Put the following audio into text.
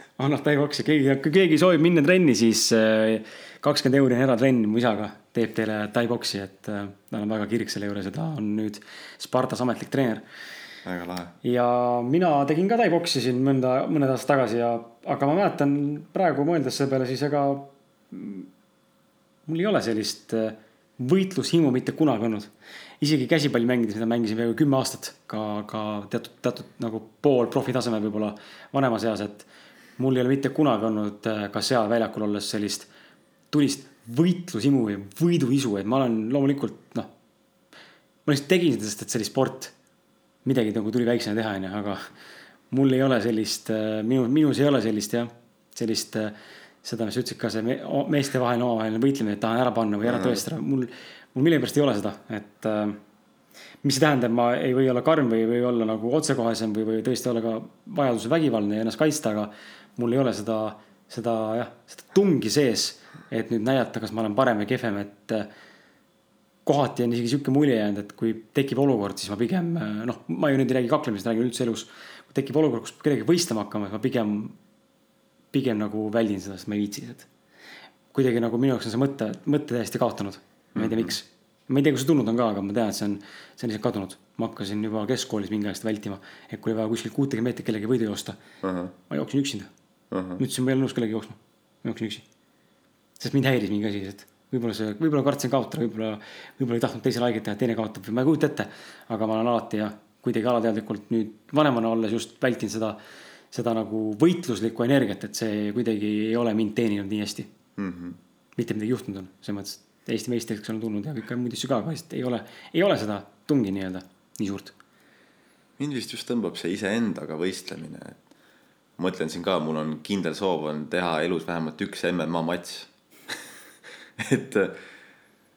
annab tai-poksi, keegi, kui keegi soovib minna trenni, siis äh, kakskümmend euri on eratrenn mu isaga, teeb teile tai-poksi, et äh, ta on väga kirg selle juures ja ta on nüüd Spartas ametlik treener väga lahe. ja mina tegin ka tai-boksi siin mõnda, mõned aastad tagasi ja, aga ma mäletan praegu mõeldes selle peale, siis ega mul ei ole sellist äh, võitlushimu mitte kunagi olnud. Isegi käsipalli mängides, mida mängisin peaaegu kümme aastat, ka, ka teatud, teatud nagu pool profitasemel võib-olla vanemas eas, et mul ei ole mitte kunagi olnud äh, ka seal väljakul olles sellist tulist võitlushimu või võiduisu, et ma olen loomulikult noh, ma lihtsalt tegin seda, sest et see oli sport. Midagi nagu tuli väiksena teha, onju, aga mul ei ole sellist, minu, minus ei ole sellist jah, sellist, seda, mis sa ütlesid ka, see meestevaheline omavaheline võitlemine, et tahan ära panna või ära tõestada, mul, mul millegipärast ei ole seda, et äh, mis see tähendab, ma ei või olla karm või ei või olla nagu otsekohesem või, või tõesti olla ka vajaduse vägivaldne ja ennast kaitsta, aga mul ei ole seda, seda jah, seda tungi sees, et nüüd näidata, kas ma olen parem või kehvem, et äh, kohati on isegi sihuke mulje jäänud, et kui tekib olukord, siis ma pigem noh, ma ju nüüd ei räägi kaklemisest, räägin üldse elus. kui tekib olukord, kus kedagi võistlema hakkama, siis ma pigem, pigem nagu väldin seda, sest ma ei viitsi seda. kuidagi nagu minu jaoks on see mõte, mõte täiesti kaotanud. Ma ei tea, miks. ma ei tea, kust see tulnud on ka, aga ma tean, et see on, see on lihtsalt kadunud. ma hakkasin juba keskkoolis mingi seda vältima, et kui oli vaja kuskil kuutekümmet meetrit kellegi võidu joosta uh, -huh. ma jooksin üksinda uh. -huh. nüüd siis ma ei ole nõus kellegi jooksma, ma jooksin üksi. sest mind häiris mingi asi, et võib-olla see, võib-olla kartsin kaotada, võib-olla, võib-olla ei tahtnud teisele haiget teha, teine kaotab või ma ei kujuta ette. aga ma olen alati jah, kuidagi alateadlikult nüüd vanemana olles just vältinud seda, seda nagu võitluslikku energiat, et see kuidagi ei ole mind teeninud nii hästi mm. -hmm. mitte midagi juhtunud on, selles mõttes, et Eesti meistriks olen tulnud ja kõike muid asju ka, aga lihtsalt ei ole, ei ole seda tungi nii-öelda nii suurt. mind vist just tõmbab see iseendaga võistlemine, et ma mõtlen siin ka, mul on kindel soov on teha elus vähemalt üks MMA matš et,